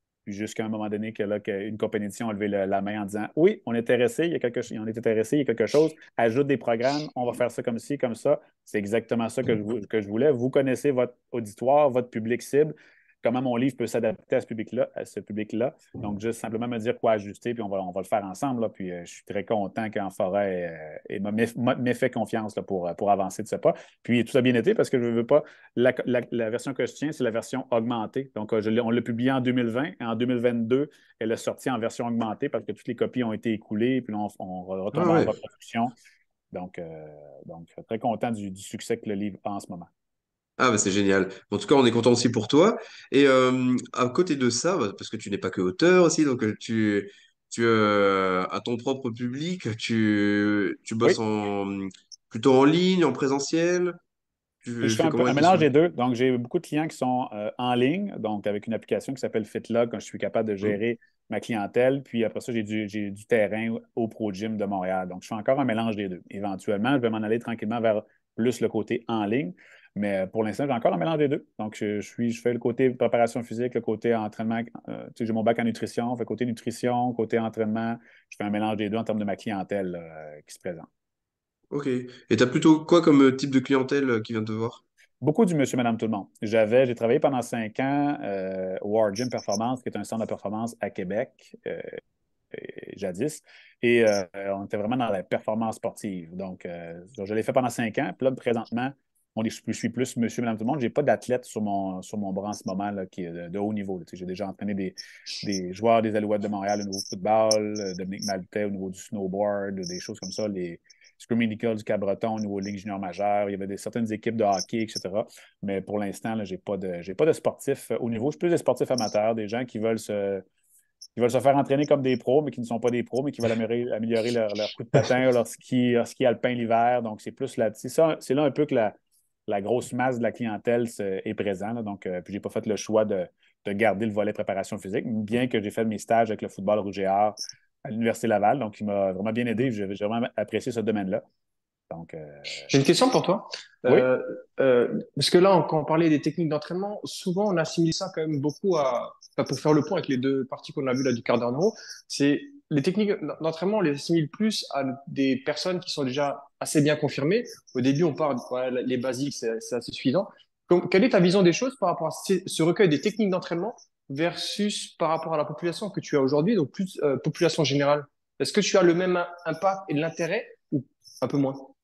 jusqu'à un moment donné que là, qu'une compagnie d'édition a levé la, main en disant Oui, on est intéressé, il y a quelque chose, on est intéressé, il y a quelque chose, ajoute des programmes, on va faire ça comme ci, comme ça. C'est exactement ça que je, que je voulais. Vous connaissez votre auditoire, votre public cible comment mon livre peut s'adapter à ce public-là, à ce public-là. Donc, juste simplement me dire quoi ajuster, puis on va, on va le faire ensemble. Puis euh, je suis très content qu'en forêt euh, m'ait fait confiance pour, pour avancer de ce pas. Puis tout a bien été parce que je ne veux pas. La, version que je tiens, c'est la version augmentée. Donc, euh, on l'a publié en 2020 et en 2022, elle est sortie en version augmentée parce que toutes les copies ont été écoulées, puis on, on retombe ah en reproduction. Donc, donc, très content du, du succès que le livre a en ce moment. Ah bah c'est génial. En tout cas, on est content aussi pour toi. Et euh, à côté de ça, bah, parce que tu n'es pas que auteur aussi, donc euh, tu, tu euh, as ton propre public, tu, tu bosses Oui. en, plutôt en ligne, en présentiel? Je Tu fais fais un, peu, comment un les deux mélange des deux. Donc, j'ai beaucoup de clients qui sont euh, en ligne, donc avec une application qui s'appelle FitLog, quand je suis capable de Hmm. gérer ma clientèle. Puis après ça, j'ai du, j'ai du terrain au Pro Gym de Montréal. Donc, je fais encore un mélange des deux. Éventuellement, je vais m'en aller tranquillement vers plus le côté en ligne. Mais euh, pour l'instant, j'ai encore un mélange des deux. Donc, je, je suis, je fais le côté préparation physique, le côté entraînement. Euh, tu sais, j'ai mon bac en nutrition, je fais côté nutrition, côté entraînement. Je fais un mélange des deux en termes de ma clientèle euh, qui se présente. Ok. Et tu as plutôt quoi comme type de clientèle qui vient te voir? Beaucoup du monsieur, madame, tout le monde. J'avais, j'ai travaillé pendant cinq ans euh, au War Gym Performance, qui est un centre de performance à Québec, et- jadis. Et euh, on était vraiment dans la performance sportive. Donc, euh, je l'ai fait pendant cinq ans. Puis là, présentement, on est, je suis plus monsieur, madame, tout le monde. Je n'ai pas d'athlète sur mon, sur mon bras en ce moment là, qui est de, de haut niveau. J'ai déjà entraîné des, des joueurs des Alouettes de Montréal au niveau du football, euh, Dominique Maltais au niveau du snowboard, des choses comme ça, les Screaming Eagle du Cabreton au niveau Ligue junior majeure. Il y avait des, certaines équipes de hockey, etc. Mais pour l'instant, je n'ai pas, de, j'ai pas de sportifs euh, au niveau. Je suis plus des sportifs amateurs, des gens qui veulent se, veulent se faire entraîner comme des pros, mais qui ne sont pas des pros, mais qui veulent améliorer, leur, coup de patin, leur ski, leur ski alpin l'hiver. Donc, c'est plus là. C'est là un peu que la, la grosse masse de la clientèle est présente. Donc, euh, puis j'ai pas fait le choix de, de garder le volet préparation physique, bien que j'ai fait mes stages avec le football rouge et or à l'Université Laval. Donc, il m'a vraiment bien aidé. J'ai vraiment apprécié ce domaine-là. Donc, euh, J'ai une question pour toi. oui. Euh, euh, parce que là, quand on parlait des techniques d'entraînement, souvent on assimile ça quand même beaucoup à, enfin, pour faire le point avec les deux parties qu'on a vues là du quart d'heure c'est les techniques d'entraînement, on les assimile plus à des personnes qui sont déjà assez bien confirmées. Au début, on parle, voilà, les basiques, c'est assez suffisant. Quelle est ta vision des choses par rapport à ce ce recueil des techniques d'entraînement versus par rapport à la population que tu as aujourd'hui, donc plus euh, population générale? Est-ce que tu as le même impact et l'intérêt ou un peu moins?